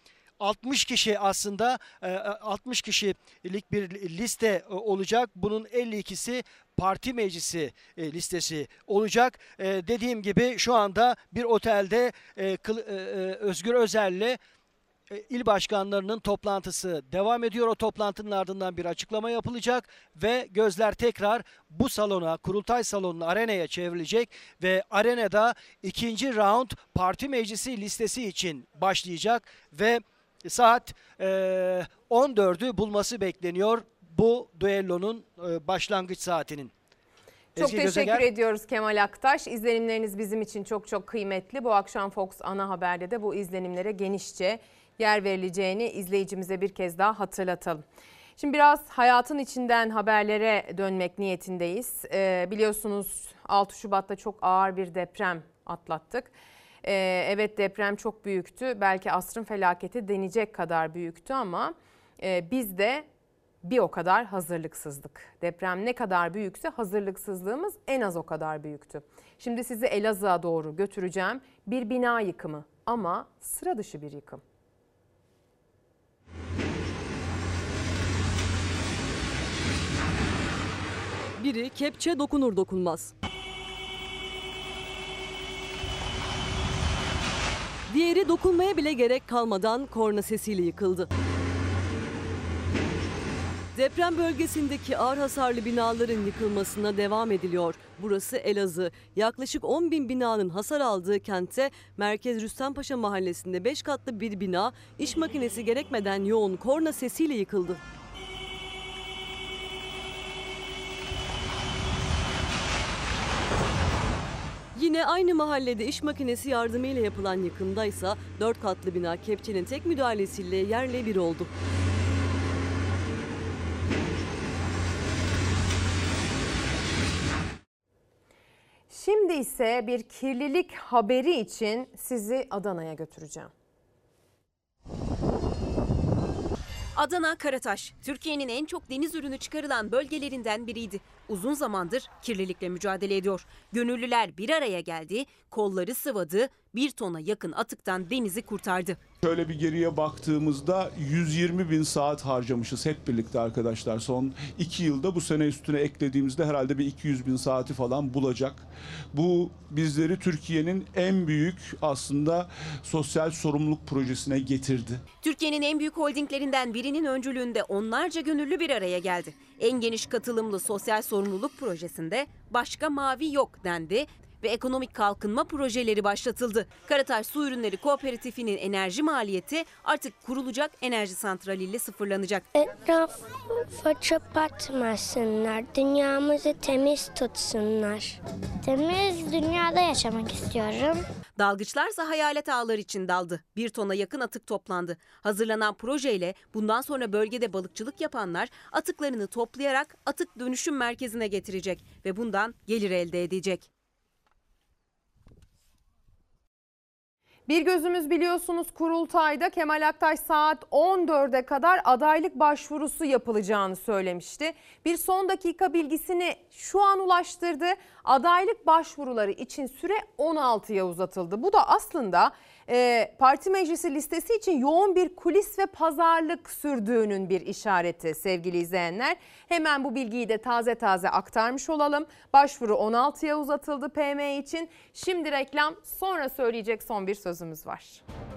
60 kişi aslında 60 kişilik bir liste olacak. Bunun 52'si parti meclisi listesi olacak. Dediğim gibi şu anda bir otelde Özgür Özel'le il başkanlarının toplantısı devam ediyor. O toplantının ardından bir açıklama yapılacak ve gözler tekrar bu salona, kurultay salonuna, arenaya çevrilecek ve arenada ikinci round parti meclisi listesi için başlayacak ve saat e, 14'ü bulması bekleniyor bu düellonun e, başlangıç saatinin. Çok Ezgi teşekkür Gözeger. ediyoruz Kemal Aktaş. İzlenimleriniz bizim için çok çok kıymetli. Bu akşam Fox ana haberde de bu izlenimlere genişçe yer verileceğini izleyicimize bir kez daha hatırlatalım. Şimdi biraz hayatın içinden haberlere dönmek niyetindeyiz. Ee, biliyorsunuz 6 Şubat'ta çok ağır bir deprem atlattık. Ee, evet deprem çok büyüktü. Belki asrın felaketi denecek kadar büyüktü ama e, biz de bir o kadar hazırlıksızlık. Deprem ne kadar büyükse hazırlıksızlığımız en az o kadar büyüktü. Şimdi sizi Elazığ'a doğru götüreceğim. Bir bina yıkımı ama sıra dışı bir yıkım. Biri kepçe dokunur dokunmaz. Diğeri dokunmaya bile gerek kalmadan korna sesiyle yıkıldı. Deprem bölgesindeki ağır hasarlı binaların yıkılmasına devam ediliyor. Burası Elazığ. Yaklaşık 10 bin binanın hasar aldığı kentte Merkez Rüstempaşa mahallesinde 5 katlı bir bina iş makinesi gerekmeden yoğun korna sesiyle yıkıldı. Yine aynı mahallede iş makinesi yardımıyla yapılan yıkımdaysa 4 katlı bina kepçenin tek müdahalesiyle yerle bir oldu. Şimdi ise bir kirlilik haberi için sizi Adana'ya götüreceğim. Adana Karataş, Türkiye'nin en çok deniz ürünü çıkarılan bölgelerinden biriydi. Uzun zamandır kirlilikle mücadele ediyor. Gönüllüler bir araya geldi, kolları sıvadı, bir tona yakın atıktan denizi kurtardı. Şöyle bir geriye baktığımızda 120 bin saat harcamışız hep birlikte arkadaşlar. Son iki yılda bu sene üstüne eklediğimizde herhalde bir 200 bin saati falan bulacak. Bu bizleri Türkiye'nin en büyük aslında sosyal sorumluluk projesine getirdi. Türkiye'nin en büyük holdinglerinden birinin öncülüğünde onlarca gönüllü bir araya geldi. En geniş katılımlı sosyal sorumluluk projesinde başka mavi yok dendi ve ekonomik kalkınma projeleri başlatıldı. Karataş Su Ürünleri Kooperatifinin enerji maliyeti artık kurulacak enerji santraliyle sıfırlanacak. Etrafa çöp atmasınlar. Dünyamızı temiz tutsunlar. Temiz dünyada yaşamak istiyorum. Dalgıçlarsa hayalet ağlar için daldı. Bir tona yakın atık toplandı. Hazırlanan projeyle bundan sonra bölgede balıkçılık yapanlar atıklarını toplayarak atık dönüşüm merkezine getirecek ve bundan gelir elde edecek. Bir gözümüz biliyorsunuz kurultayda Kemal Aktaş saat 14'e kadar adaylık başvurusu yapılacağını söylemişti. Bir son dakika bilgisini şu an ulaştırdı. Adaylık başvuruları için süre 16'ya uzatıldı. Bu da aslında e, parti meclisi listesi için yoğun bir kulis ve pazarlık sürdüğünün bir işareti sevgili izleyenler. Hemen bu bilgiyi de taze taze aktarmış olalım. Başvuru 16'ya uzatıldı PM için. Şimdi reklam sonra söyleyecek son bir sözümüz var.